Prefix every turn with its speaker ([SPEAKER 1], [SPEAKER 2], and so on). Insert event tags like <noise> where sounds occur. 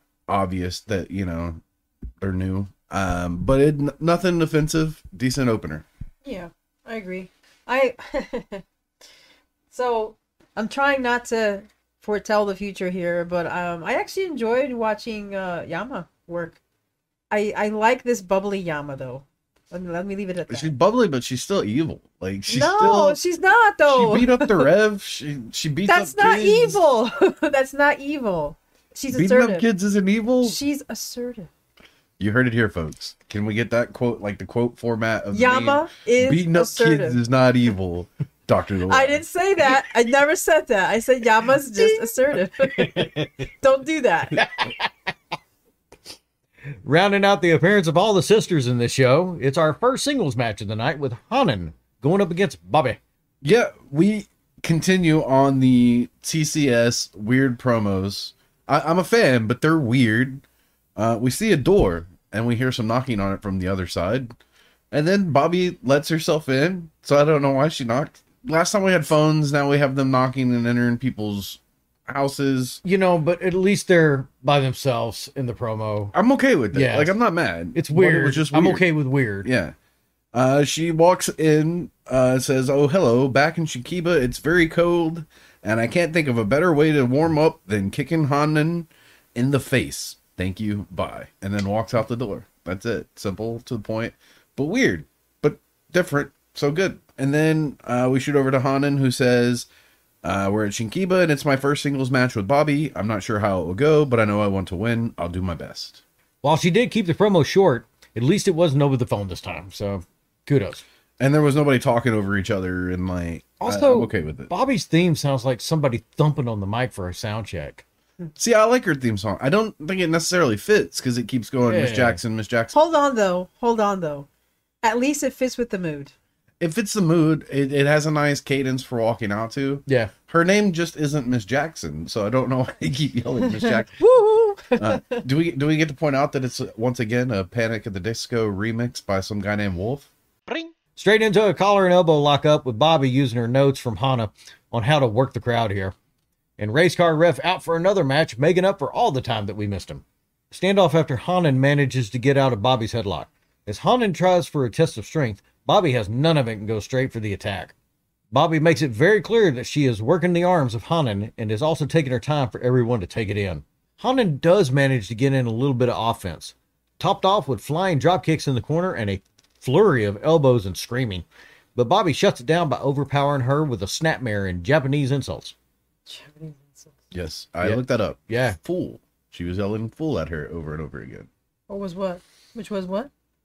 [SPEAKER 1] obvious that you know they're new. Um, but it nothing offensive. Decent opener.
[SPEAKER 2] Yeah. I agree. I <laughs> so I'm trying not to foretell the future here, but um, I actually enjoyed watching uh, Yama work. I I like this bubbly Yama though. Let me, let me leave it at that.
[SPEAKER 1] She's bubbly, but she's still evil. Like she's
[SPEAKER 2] no,
[SPEAKER 1] still.
[SPEAKER 2] she's not though.
[SPEAKER 1] She beat up the Rev. She she beats
[SPEAKER 2] That's
[SPEAKER 1] up
[SPEAKER 2] not
[SPEAKER 1] kids.
[SPEAKER 2] evil. <laughs> That's not evil. She's
[SPEAKER 1] Beating
[SPEAKER 2] assertive.
[SPEAKER 1] up kids isn't evil.
[SPEAKER 2] She's assertive.
[SPEAKER 1] You heard it here, folks. Can we get that quote, like the quote format of
[SPEAKER 2] Yama is
[SPEAKER 1] beating up
[SPEAKER 2] assertive.
[SPEAKER 1] kids is not evil, Doctor.
[SPEAKER 2] I didn't say that. I never said that. I said Yama's just <laughs> assertive. <laughs> Don't do that.
[SPEAKER 3] Rounding out the appearance of all the sisters in this show, it's our first singles match of the night with Hanan going up against Bobby.
[SPEAKER 1] Yeah, we continue on the TCS weird promos. I, I'm a fan, but they're weird. Uh, we see a door and we hear some knocking on it from the other side, and then Bobby lets herself in. So I don't know why she knocked. Last time we had phones, now we have them knocking and entering people's houses.
[SPEAKER 3] You know, but at least they're by themselves in the promo.
[SPEAKER 1] I'm okay with that.
[SPEAKER 3] Yeah.
[SPEAKER 1] Like I'm not mad.
[SPEAKER 3] It's weird.
[SPEAKER 1] It was just
[SPEAKER 3] I'm okay with weird.
[SPEAKER 1] Yeah. Uh, she walks in, uh, says, Oh, hello, back in Shinkiba. It's very cold, and I can't think of a better way to warm up than kicking Hanan in the face. Thank you, bye. And then walks out the door. That's it. Simple to the point, but weird, but different. So good. And then uh, we shoot over to Hanan, who says, uh, We're at Shinkiba, and it's my first singles match with Bobby. I'm not sure how it will go, but I know I want to win. I'll do my best.
[SPEAKER 3] While she did keep the promo short, at least it wasn't over the phone this time. So kudos.
[SPEAKER 1] And there was nobody talking over each other, and like, I-
[SPEAKER 3] Also,
[SPEAKER 1] I'm okay with it.
[SPEAKER 3] Bobby's theme sounds like somebody thumping on the mic for a sound check.
[SPEAKER 1] See, I like her theme song. I don't think it necessarily fits because it keeps going Miss Jackson, Miss Jackson.
[SPEAKER 2] Hold on though. Hold on though. At least it fits with the mood.
[SPEAKER 1] It fits the mood. It, it has a nice cadence for walking out to.
[SPEAKER 3] Yeah.
[SPEAKER 1] Her name just isn't Miss Jackson, so I don't know <laughs> why they keep yelling Miss Jackson. <laughs>
[SPEAKER 2] Woo!
[SPEAKER 1] Uh, do we do we get to point out that it's uh, once again a Panic at the Disco remix by some guy named Wolf?
[SPEAKER 3] Straight into a collar and elbow lockup with Bobby using her notes from Hana on how to work the crowd here. And race car ref out for another match, making up for all the time that we missed him. Standoff after Hanan manages to get out of Bobby's headlock. As Hanan tries for a test of strength, Bobby has none of it and goes straight for the attack. Bobby makes it very clear that she is working the arms of Hanan and is also taking her time for everyone to take it in. Hanan does manage to get in a little bit of offense, topped off with flying drop kicks in the corner and a flurry of elbows and screaming. But Bobby shuts it down by overpowering her with a snapmare and Japanese insults. Japanese insults.
[SPEAKER 1] Yes, I
[SPEAKER 3] Yeah.
[SPEAKER 1] looked that up.
[SPEAKER 3] Yeah.
[SPEAKER 1] Fool. She was yelling fool at her over and over again.
[SPEAKER 2] What was what? Which was what?